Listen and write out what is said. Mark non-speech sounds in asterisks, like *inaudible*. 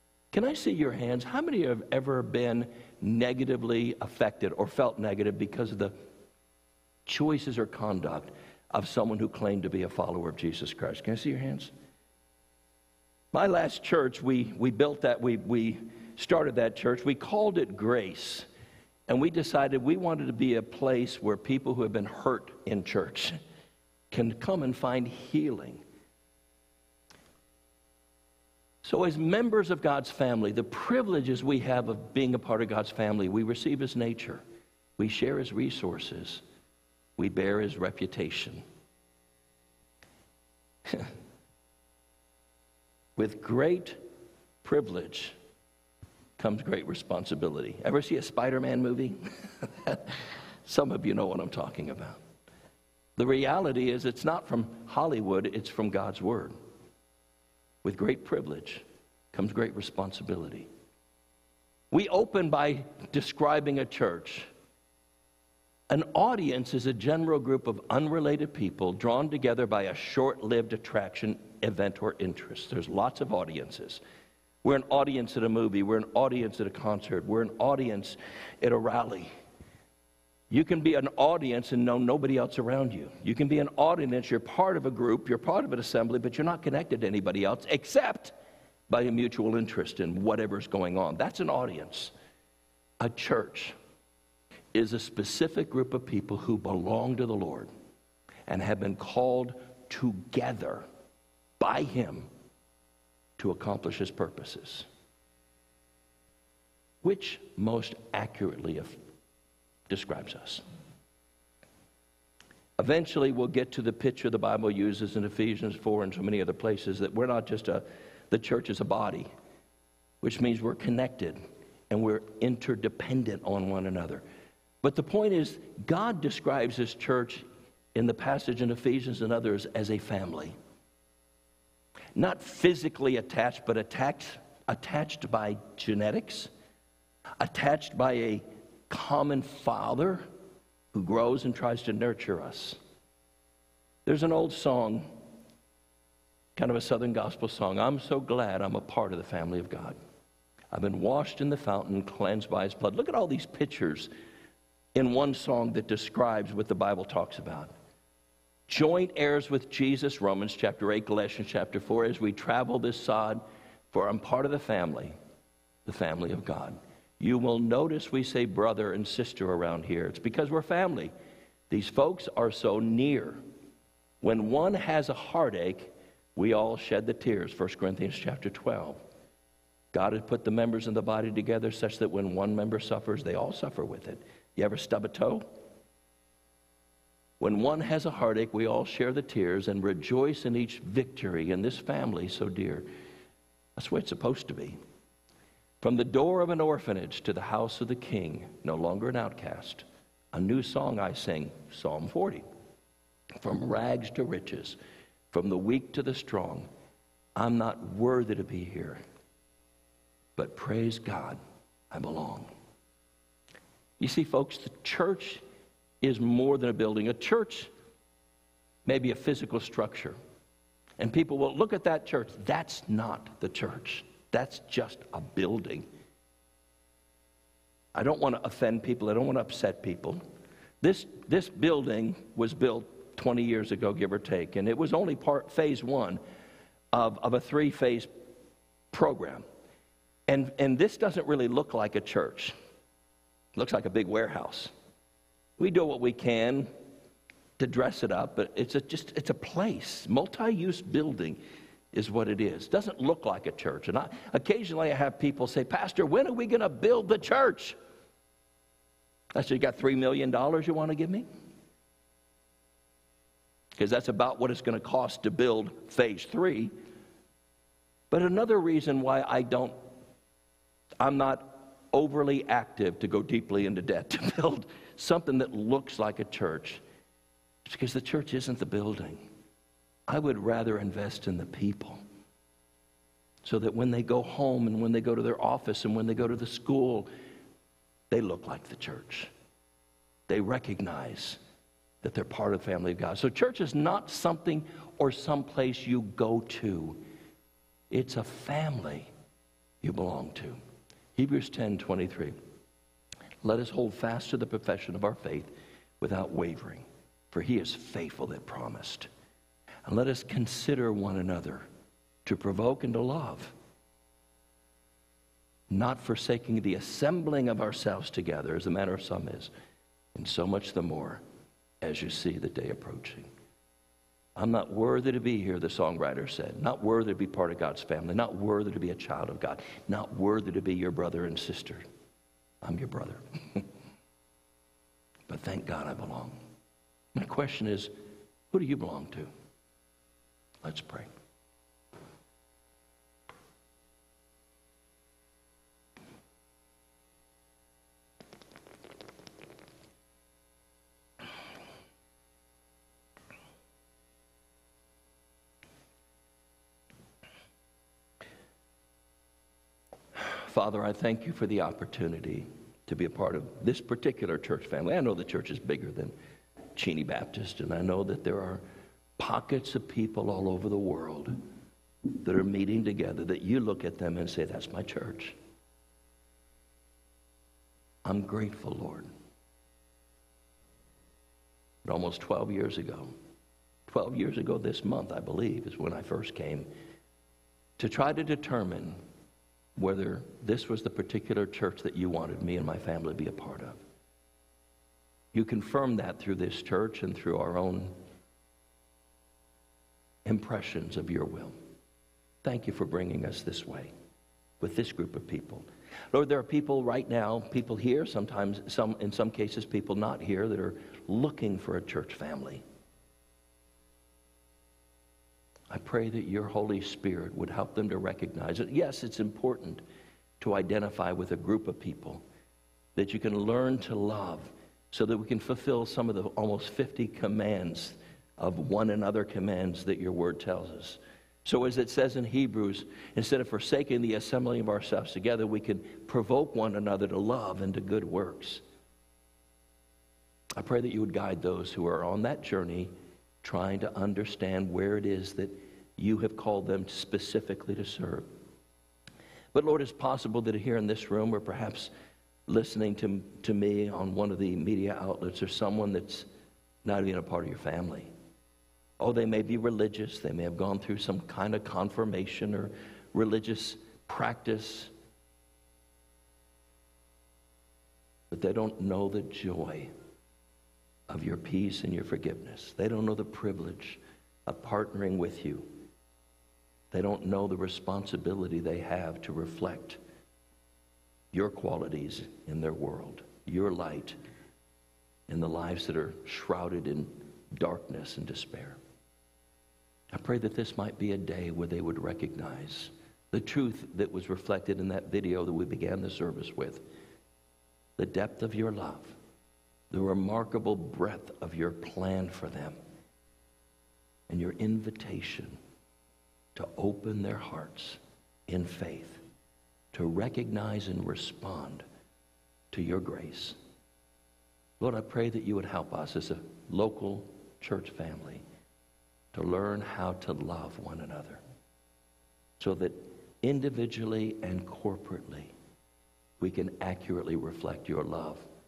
Can I see your hands? How many have ever been negatively affected or felt negative because of the choices or conduct of someone who claimed to be a follower of Jesus Christ? Can I see your hands? My last church, we, we built that, we, we started that church. We called it Grace. And we decided we wanted to be a place where people who have been hurt in church *laughs* can come and find healing. So, as members of God's family, the privileges we have of being a part of God's family, we receive His nature, we share His resources, we bear His reputation. *laughs* With great privilege comes great responsibility. Ever see a Spider Man movie? *laughs* Some of you know what I'm talking about. The reality is, it's not from Hollywood, it's from God's Word. With great privilege comes great responsibility. We open by describing a church. An audience is a general group of unrelated people drawn together by a short lived attraction, event, or interest. There's lots of audiences. We're an audience at a movie, we're an audience at a concert, we're an audience at a rally. You can be an audience and know nobody else around you. You can be an audience, you're part of a group, you're part of an assembly, but you're not connected to anybody else except by a mutual interest in whatever's going on. That's an audience. A church is a specific group of people who belong to the Lord and have been called together by Him to accomplish his purposes. Which most accurately describes us? Eventually, we'll get to the picture the Bible uses in Ephesians 4 and so many other places that we're not just a, the church is a body, which means we're connected and we're interdependent on one another. But the point is, God describes his church in the passage in Ephesians and others as a family not physically attached, but attached, attached by genetics, attached by a common father who grows and tries to nurture us. There's an old song, kind of a Southern gospel song. I'm so glad I'm a part of the family of God. I've been washed in the fountain, cleansed by his blood. Look at all these pictures in one song that describes what the Bible talks about joint heirs with Jesus, Romans chapter 8, Galatians chapter 4, as we travel this sod, for I'm part of the family, the family of God. You will notice we say brother and sister around here. It's because we're family. These folks are so near. When one has a heartache, we all shed the tears. 1 Corinthians chapter 12. God has put the members of the body together such that when one member suffers, they all suffer with it. You ever stub a toe? When one has a heartache, we all share the tears and rejoice in each victory in this family so dear. That's the way it's supposed to be. From the door of an orphanage to the house of the king, no longer an outcast, a new song I sing, Psalm 40. From rags to riches, from the weak to the strong, I'm not worthy to be here, but praise God, I belong. You see, folks, the church is more than a building. A church may be a physical structure. And people will look at that church. That's not the church, that's just a building. I don't want to offend people, I don't want to upset people. This, this building was built 20 years ago, give or take, and it was only part phase one of, of a three phase program. And, and this doesn't really look like a church. Looks like a big warehouse. We do what we can to dress it up, but it's a, just it's a place. Multi-use building is what it is. Doesn't look like a church. And I, occasionally I have people say, Pastor, when are we going to build the church? I said, You got $3 million you want to give me? Because that's about what it's going to cost to build phase three. But another reason why I don't, I'm not overly active to go deeply into debt *laughs* to build something that looks like a church because the church isn't the building. I would rather invest in the people so that when they go home and when they go to their office and when they go to the school, they look like the church. They recognize that they're part of the family of God. So, church is not something or some place you go to, it's a family you belong to. Hebrews 10 23. Let us hold fast to the profession of our faith without wavering, for he is faithful that promised. And let us consider one another to provoke and to love, not forsaking the assembling of ourselves together, as the manner of some is, and so much the more as you see the day approaching. I'm not worthy to be here, the songwriter said. Not worthy to be part of God's family. Not worthy to be a child of God. Not worthy to be your brother and sister. I'm your brother. *laughs* but thank God I belong. My question is who do you belong to? Let's pray. Father, I thank you for the opportunity to be a part of this particular church family. I know the church is bigger than Cheney Baptist, and I know that there are pockets of people all over the world that are meeting together that you look at them and say, That's my church. I'm grateful, Lord. But almost 12 years ago, 12 years ago this month, I believe, is when I first came to try to determine whether this was the particular church that you wanted me and my family to be a part of. You confirmed that through this church and through our own impressions of your will. Thank you for bringing us this way with this group of people. Lord, there are people right now, people here, sometimes some in some cases people not here that are looking for a church family. I pray that your Holy Spirit would help them to recognize it. Yes, it's important to identify with a group of people that you can learn to love so that we can fulfill some of the almost 50 commands of one another commands that your word tells us. So, as it says in Hebrews, instead of forsaking the assembling of ourselves together, we can provoke one another to love and to good works. I pray that you would guide those who are on that journey trying to understand where it is that you have called them specifically to serve. But Lord, it's possible that here in this room, or perhaps listening to, to me on one of the media outlets, or someone that's not even a part of your family. Oh, they may be religious, they may have gone through some kind of confirmation or religious practice, but they don't know the joy of your peace and your forgiveness. They don't know the privilege of partnering with you. They don't know the responsibility they have to reflect your qualities in their world, your light in the lives that are shrouded in darkness and despair. I pray that this might be a day where they would recognize the truth that was reflected in that video that we began the service with the depth of your love the remarkable breadth of your plan for them and your invitation to open their hearts in faith, to recognize and respond to your grace. Lord, I pray that you would help us as a local church family to learn how to love one another so that individually and corporately we can accurately reflect your love